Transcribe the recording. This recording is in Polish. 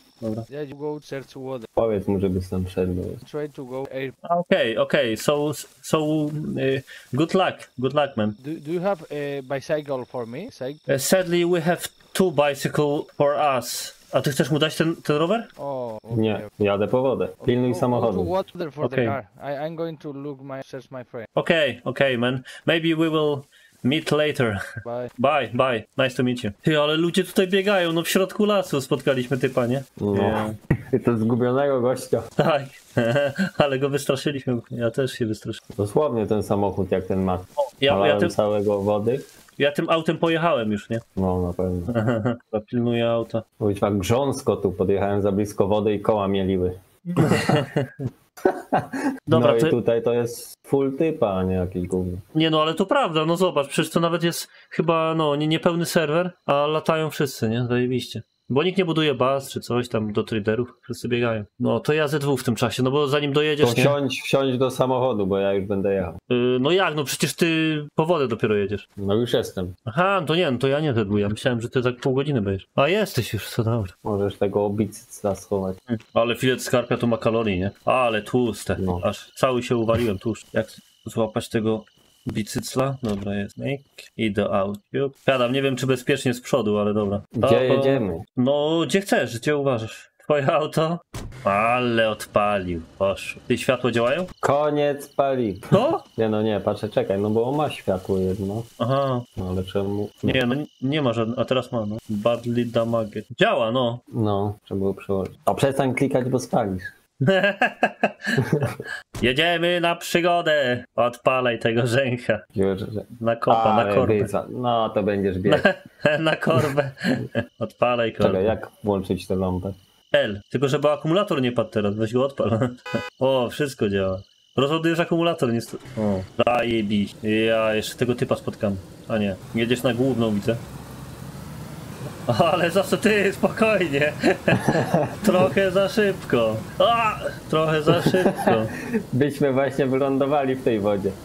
Dobra. Yeah, you go search water. Powiedz mu, żeby bo jest- Try to go air. Okay, okay. So, so, uh, good luck, good luck, man. Do, do you have a bicycle for me? Cycle? Uh, sadly, we have two bicycle for us. A ty chcesz mu dać ten, ten rower? Oh, okay. Nie, jadę po wodę. Pilnuj Go- go to samochodu. water for Okay. the car. I, I'm going to look my search my friend. Okay, okay, man. Maybe we will meet later. Bye. Bye, bye. Nice to meet you. Ty, ale ludzie tutaj biegają, no w środku lasu spotkaliśmy typa, nie? No. To zgubionego gościa. Tak, ale go wystraszyliśmy. Ja też się wystraszyłem. Dosłownie ten samochód jak ten ma. Ja, ja, całego wody. Ja tym autem pojechałem już, nie? No na pewno. Pilnuję auta. Już tak grząsko tu podjechałem za blisko wody i koła mieliły. Dobra, no to, i tutaj to jest full typa, a nie jakiś gówno. nie no, ale to prawda, no zobacz, przecież to nawet jest chyba, no, nie, niepełny serwer, a latają wszyscy, nie? Zajebiście. Bo nikt nie buduje baz czy coś tam do traderów, wszyscy biegają. No to ja ze dwóch w tym czasie, no bo zanim To dojedziesz, nie? wsiądź, wsiądź do samochodu, bo ja już będę jechał. Y, no jak, no przecież ty po wodę dopiero jedziesz. No już jestem. Aha, to nie, no to ja nie ze ja myślałem, że ty za pół godziny będziesz. A jesteś już, co dobra. Możesz tego obicyca schować. Ale filet skarpia to ma kalorii, nie? Ale tłuste. No. Aż cały się uwaliłem tłuszcz. Jak złapać tego bicycla? Dobra, jest. Myk. I do audio. Siadam, nie wiem czy bezpiecznie z przodu, ale dobra. Gdzie O, jedziemy? No, gdzie chcesz, gdzie uważasz? Twoje auto? Ale odpalił. Poszło. Ty światło działają? Koniec paliw. To? Nie no nie, patrzę, czekaj, no bo ma światło jedno. Aha. No ale czemu? Nie, no nie ma żadnego. A teraz ma, no. Badly damage. Działa, no. No, trzeba było przełożyć. A przestań klikać, bo spalisz. Jedziemy na przygodę. Odpalaj tego rzęcha. Już. Na kopa, na korbę. wyza- No to będziesz biegł. na korbę. Odpalaj korbę. Czekaj, jak włączyć tę lampę? L. Tylko żeby akumulator nie padł teraz, weź go odpal. o, wszystko działa. Rozładujesz akumulator, nie. O, zajebiście. Ja jeszcze tego typa spotkam. A nie, jedziesz na główną, widzę. Ale za co ty, spokojnie. trochę za szybko. A, trochę za szybko. Byśmy właśnie wylądowali w tej wodzie.